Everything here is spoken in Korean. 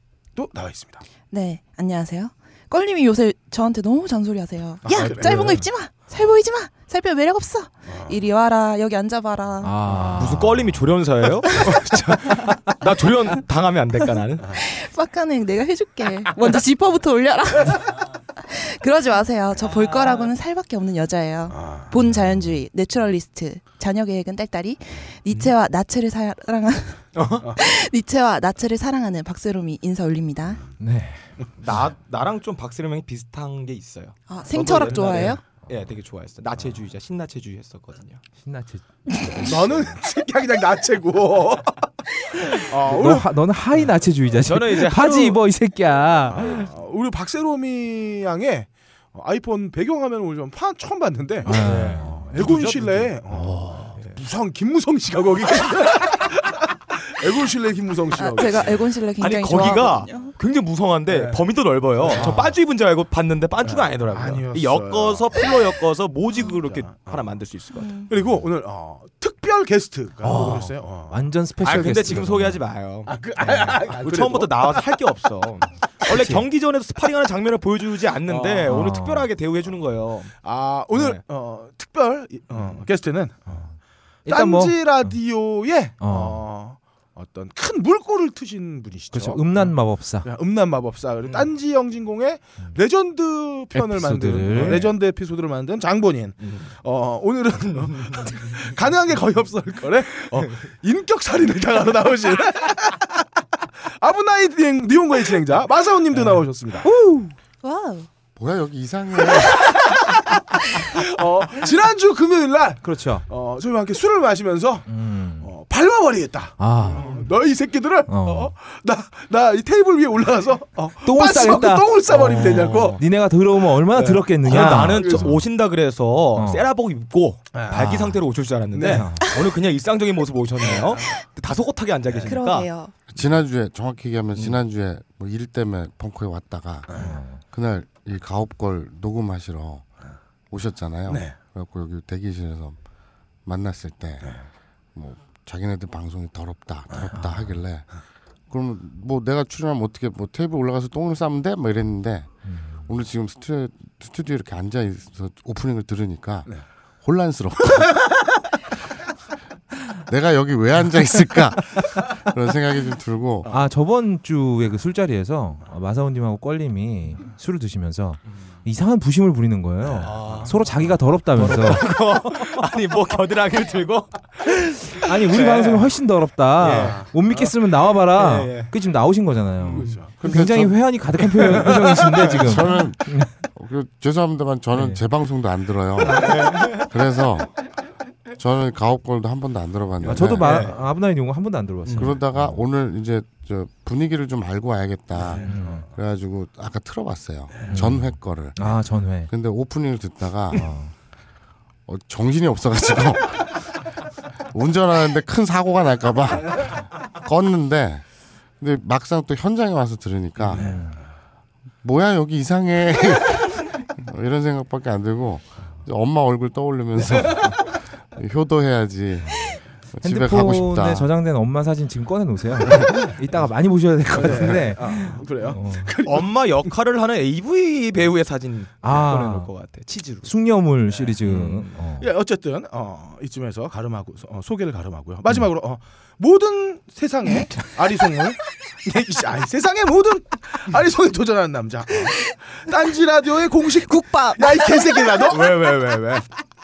또 나와 있습니다. 네, 안녕하세요. 껄님이 요새 저한테 너무 잔소리하세요. 아, 야, 그래요? 짧은 거 입지 마. 살 보이지 마. 살펴 매력 없어. 이리 와라. 여기 앉아봐라. 아 무슨 껄림이 조련사예요? 나 조련 당하면 안 될까 나는? 빡가는 내가 해줄게. 먼저 지퍼부터 올려라. 그러지 마세요. 저 볼 거라고는 살밖에 없는 여자예요. 아, 본 자연주의, 내추럴리스트, 자녀 계획은 딸딸이, 니체와 나츠를 사랑한 니체와 나츠를 사랑하는 박세롬이 인사 올립니다. 네. 나 나랑 좀 박세롬이 비슷한 게 있어요. 아, 생철학 저도 옛날에- 좋아해요? 예, 되게 좋아했어요. 나체주의자, 신나체주의 했었거든요. 신나체. 너는 새끼야 그냥 나체고. 아, 너 오늘 하, 너는 하이 나체주의자지. 네. 저는 이제 하지 하루- 입어 이 새끼야. 아, 우리 박세롬이 양의 아이폰 배경화면 오늘 좀 파, 처음 봤는데 아, 어, 에곤 실레 어, 무성 김무성 씨가 거기 에곤 실레 김무성 씨가 아, 거기. 제가 에곤 실레 굉장히 아니 거기가 좋아하거든요. 굉장히 무성한데 네. 범위도 넓어요. 저 빠주 입은 줄 알고 봤는데 빠주가 네. 아니더라고요. 아니었어요. 이 엮어서 필러 엮어서 모직으로 이렇게 진짜. 하나 만들 수 있을 것 같아요. 음. 그리고 오늘 어, 특별 게스트가 어. 오셨어요. 어. 완전 스페셜. 아 근데 게스트다. 지금 소개하지 마요. 그, 아, 아, 아, 우리 그래도? 처음부터 나와서 할 게 없어. 원래 경기 전에도 스파링하는 장면을 보여주지 않는데 어. 오늘 특별하게 대우해 주는 거예요. 아 오늘 네. 어, 특별 이- 어, 게스트는 일단 뭐 딴지 라디오의 어. 어, 어. 어떤 큰 물꼬를 트신 분이시죠. 그렇죠. 네. 음란 마법사. 야, 음란 마법사 그리고 딴지 영진공의 레전드 편을 음. 에피소드를. 네. 음. 만든 어, 레전드 에피소드를 만든 장본인 어, 오늘은 가능한 게 거의 없을 거래 어, 인격 살인을 당하러 나오신 아브나이 니온고의 진행자 네. 마사오님도 나오셨습니다. 와우. 뭐야 여기 이상해. 어, 지난주 금요일 날 그렇죠. 어, 저희와 함께 술을 마시면서 음. 어, 밟아버리겠다. 아. 너희 새끼들을 어. 나나 이 테이블 위에 올라가서 어, 똥을 빤스 먹고 싸겠다. 똥을 싸버리면 어. 되냐고. 니네가 들어오면 얼마나 네. 들었겠느냐. 아, 나는 저 오신다 그래서 어. 세라복 입고 발기 상태로 오실 줄 알았는데 네. 오늘 그냥 일상적인 모습 오셨네요. 다소곳하게 앉아 계시니까 그러게요. 지난주에 정확히 얘기하면 지난주에 뭐 일 때문에 벙커에 왔다가 그날 이 가업걸 녹음하시러 오셨잖아요. 그래갖고 여기 대기실에서 만났을 때 뭐 자기네들 방송이 더럽다 더럽다 하길래 그럼 뭐 내가 출연하면 어떻게 뭐 테이블 올라가서 똥을 싸면 돼? 뭐 이랬는데 오늘 지금 스튜디오, 스튜디오 이렇게 앉아 있어서 오프닝을 들으니까 혼란스럽고 내가 여기 왜 앉아 있을까 그런 생각이 좀 들고 아 저번 주에 그 술자리에서 마사오님하고 껄림이 술을 드시면서 음. 이상한 부심을 부리는 거예요. 아. 서로 자기가 더럽다면서 아니 뭐 겨드랑이를 들고 아니 우리 네. 방송이 훨씬 더럽다. 못 믿겠으면 나와봐라. 예, 예. 그 지금 나오신 거잖아요. 그렇죠. 근데 굉장히 저- 회한이 가득한 표현, 표정이신데 지금. 저는 그, 죄송합니다만 저는 네. 아, 제 방송도 안 들어요. 그래서 저는 가옥걸도 한 번도 안 들어봤는데 아, 저도 마, 아브나인 용어 한 번도 안 들어봤어요. 그러다가 오늘 이제 저 분위기를 좀 알고 와야겠다. 음. 그래가지고 아까 틀어봤어요. 네. 전회 거를. 아 전회. 근데 오프닝을 듣다가 어. 어, 정신이 없어가지고 운전하는데 큰 사고가 날까봐 껐는데 근데 막상 또 현장에 와서 들으니까 네. 뭐야 여기 이상해 어, 이런 생각밖에 안 들고 이제 엄마 얼굴 떠올리면서 효도해야지 집에 가고 싶다 핸드폰에 저장된 엄마 사진 지금 꺼내 놓으세요. 이따가 많이 보셔야 될 것 같은데. 그래요? 어. 엄마 역할을 하는 AV 배우의 사진 아. 꺼내놓을 것 같아 치즈로. 숙녀물 시리즈. 음. 어. 예, 어쨌든 어, 이쯤에서 가름하고 어, 소개를 가름하고요. 마지막으로 어, 모든 세상의 아리송을 네, 이씨, 아이, 세상의 모든 아리송에 도전하는 남자. 어, 딴지 라디오의 공식 국밥. 야 이 개새끼야 너. 왜 왜 왜 왜?